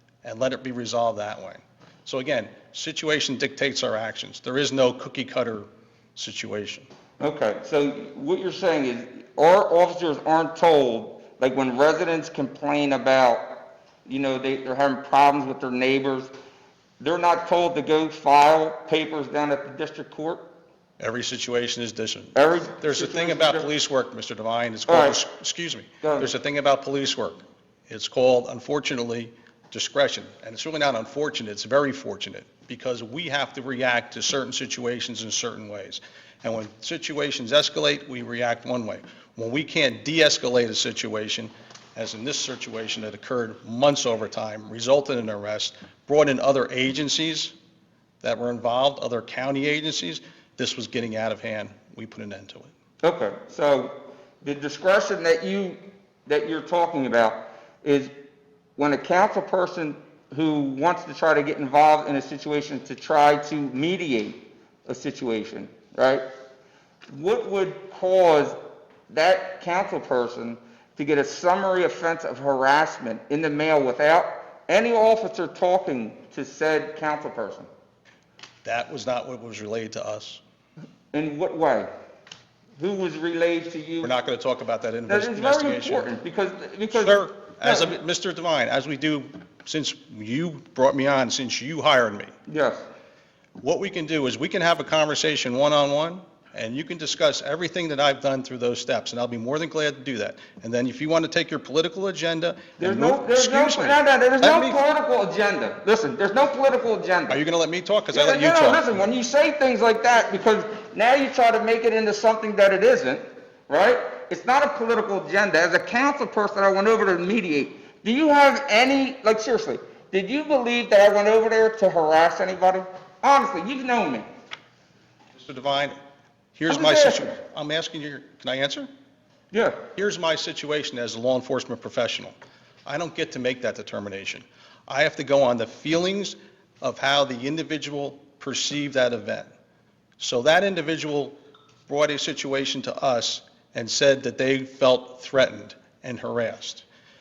and let it be resolved that way. So again, situation dictates our actions. There is no cookie cutter situation. Okay, so what you're saying is, our officers aren't told, like when residents complain about, you know, they, they're having problems with their neighbors, they're not told to go file papers down at the district court? Every situation is different. Every. There's a thing situation's about different? police work, Mr. Devine, it's All called, right. excuse me, Go ahead. there's a thing about police work. It's called, unfortunately, discretion. And it's really not unfortunate, it's very fortunate, because we have to react to certain situations in certain ways. And when situations escalate, we react one way. When we can't de-escalate a situation, as in this situation that occurred months over time, resulted in an arrest, brought in other agencies that were involved, other county agencies, this was getting out of hand. We put an end to it. Okay, so the discretion that you, that you're talking about is when a council person who wants to try to get involved in a situation to try to mediate a situation, right? What would cause that council person to get a summary offense of harassment in the mail without any officer talking to said council person? That was not what was relayed to us. In what way? Who was relayed to you? We're not going to talk about that in- That is very investigation. important, because, because. Sir, as, a- No, Mr. Devine, as we do, since you brought me on, since you hired me, Yes, what we can do is we can have a conversation one-on-one, and you can discuss everything that I've done through those steps, and I'll be more than glad to do that. And then if you want to take your political agenda there's and no, move, there's no, excuse me. no, no, there's Let no me- political agenda. Listen, there's no political agenda. Are you going to let me talk? Because I Yeah, let you No, no, talk. listen, when you say things like that, because now you try to make it into something that it isn't, right? It's not a political agenda. As a council person, I went over to mediate. Do you have any, like seriously, did you believe that I went over there to harass anybody? Honestly, you've known me. Mr. Devine, here's I'm my just situation. asking. I'm asking you, can I answer? Yeah. here's my situation as a law enforcement professional. I don't get to make that determination. I have to go on the feelings of how the individual perceived that event. So that individual brought a situation to us and said that they felt threatened and harassed.